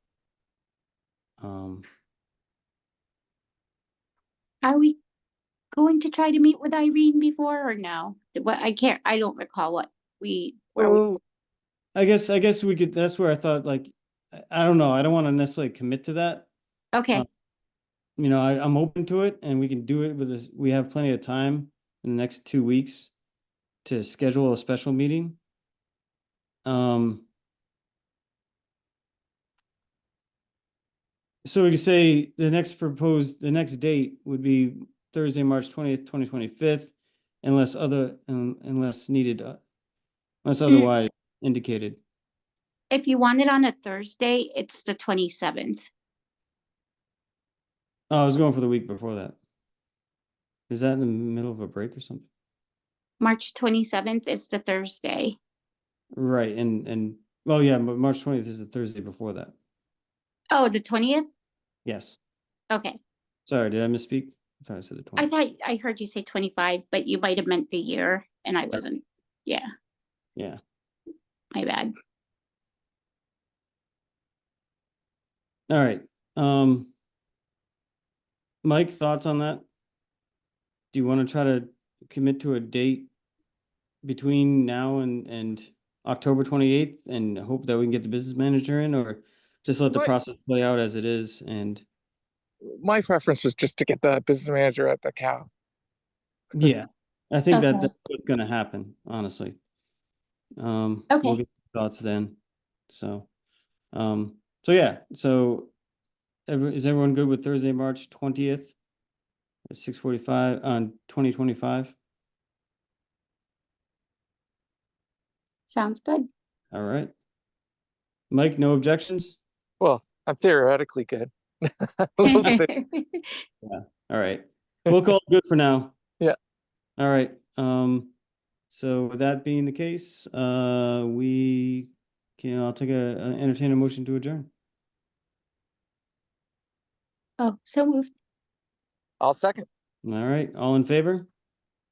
Um, Are we going to try to meet with Irene before or no? What, I can't, I don't recall what we, where we, well, I guess, I guess we could, that's where I thought like, I, I don't know, I don't want to necessarily commit to that. okay, You know, I, I'm open to it and we can do it with this, we have plenty of time in the next two weeks to schedule a special meeting. Um. So we could say the next proposed, the next date would be Thursday, March twentieth, twenty twenty-fifth, unless other, un- unless needed, uh, unless otherwise indicated. if you want it on a Thursday, it's the twenty-seventh. Oh, I was going for the week before that. Is that in the middle of a break or something? March twenty-seventh is the Thursday. Right, and, and, well, yeah, but March twentieth is the Thursday before that. Oh, the twentieth? Yes, Okay, sorry, did I misspeak? I thought I said the I twentieth. thought, I heard you say twenty-five, but you might have meant the year and I wasn't, yeah, Yeah, my bad. all right, um. Mike, thoughts on that? Do you want to try to commit to a date between now and, and October twenty-eighth and hope that we can get the business manager in or just let the What- process play out as it is and, my preference was just to get the business manager at the cow. yeah, I think that Okay. that's what's gonna happen, honestly. Um, Okay. we'll get your thoughts then. So, um, so yeah, so every, is everyone good with Thursday, March twentieth? At six forty-five on twenty twenty-five? Sounds good. All right. Mike, no objections? Well, I'm theoretically good. We'll see. Okay, All right. We'll call it good for now. Yeah. All right. Um, so with that being the case, uh, we can, I'll take a, a- entertain a motion to adjourn. Oh, so moved. I'll second. All right, all in favor?